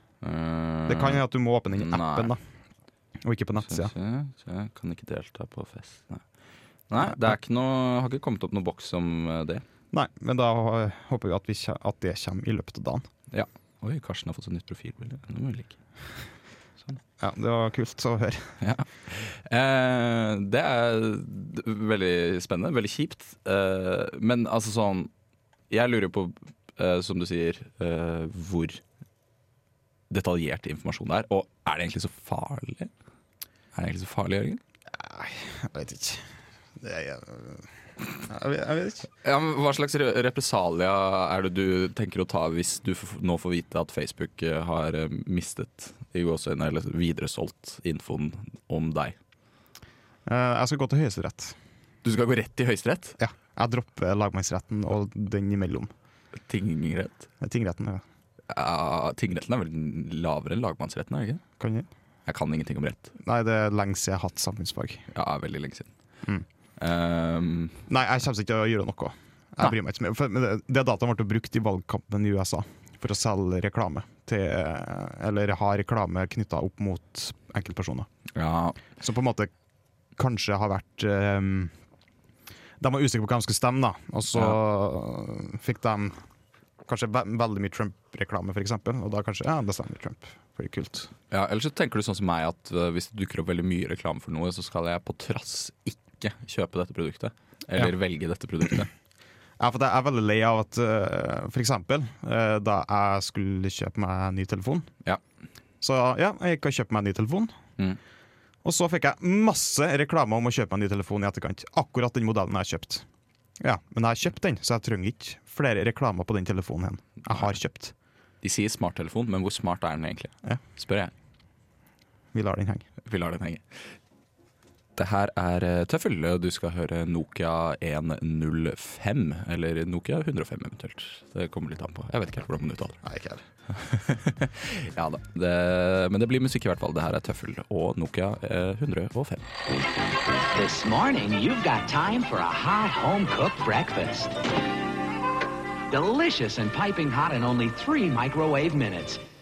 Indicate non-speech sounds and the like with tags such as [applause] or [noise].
Eh, Det kan hende at du må åpne den i Nei. appen, da. Og ikke på skal nettsida. vi se, så jeg Kan ikke delta på fest. Nei, Nei det er ikke noe, har ikke kommet opp noen boks om eh, det. Nei, men da eh, håper vi at, vi kje- at det kommer i løpet av dagen. Oi, Karsten har fått seg nytt profilbilde. Det må vi like. Ja, Det var kult å høre. Eh, det er d- veldig spennende, veldig kjipt. Eh, men altså sånn Jeg lurer på, eh, som du sier, eh, hvor detaljert informasjon det er. Og er det egentlig så farlig? Er det egentlig så farlig, Jørgen? Jeg vet ikke. Det er, eh, jeg, vet, jeg vet ikke. Ja, men hva slags re- represalier er det du tenker å ta hvis du f nå får vite at Facebook eh, har eh, mistet i gåseøynene, eller videresolgt infoen om deg? Eh, Jeg skal gå til Høyesterett. Du skal gå rett til Høyesterett? Ja, jeg dropper lagmannsretten og den imellom. Tingrett? Eh, Tingretten, ja. Ja, tingretten er vel lavere enn lagmannsretten, er det ikke? Kan jeg? Jeg kan ingenting om rett. Nei, det er lenge siden jeg har hatt samfunnsfag. Ja, veldig lenge siden. Mm. Ehm, Nei, jeg kommer ikke til å gjøre noe. Nei. Jeg bryr meg ikke så mye. For- Men det, det dataen ble brukt i valgkampen i USA for å selge reklame til eh, Eller ha reklame knytta opp mot enkeltpersoner. ja, Som på en måte kanskje har vært ehm, De var usikre på hva de skulle stemme, da. Og så fikk de kanskje ve veldig mye Trump-reklame, f.eks. Og da kanskje Ja, da stemmer vi Trump. For det er kult. ja, ellers så tenker du sånn som meg at eh, hvis det dukker opp veldig mye reklame for noe, så skal jeg på trass ikke kjøpe dette produktet. Eller velge dette [clears throat] produktet. Ja, for jeg er veldig lei av at øh, for eksempel øh, da jeg skulle kjøpe meg en ny telefon Ja. Så ja, jeg gikk og kjøpte meg en ny telefon. Mm. Og så fikk jeg masse reklame om å kjøpe meg en ny telefon i etterkant. Akkurat den modellen jeg kjøpte. Ja, men jeg har kjøpt den, så jeg trenger ikke flere reklamer på den telefonen. igjen. Jeg har kjøpt. De sier smarttelefon, men hvor smart er den egentlig? Ja. Spør jeg. Vi lar den henge. Vi lar den henge. Det her er eh, Tøffel. Du skal høre Nokia 105, eller Nokia 105 eventuelt. Det kommer litt an på. Jeg vet ikke helt hvordan man uttaler det. Nei, ikke heller. [laughs] Ja da. Det, men det blir musikk i hvert fall. Det her er Tøffel og Nokia eh, 105. This morning, you've got time for a hot home cooked breakfast. Delicious and piping hot in only three microwave minutes.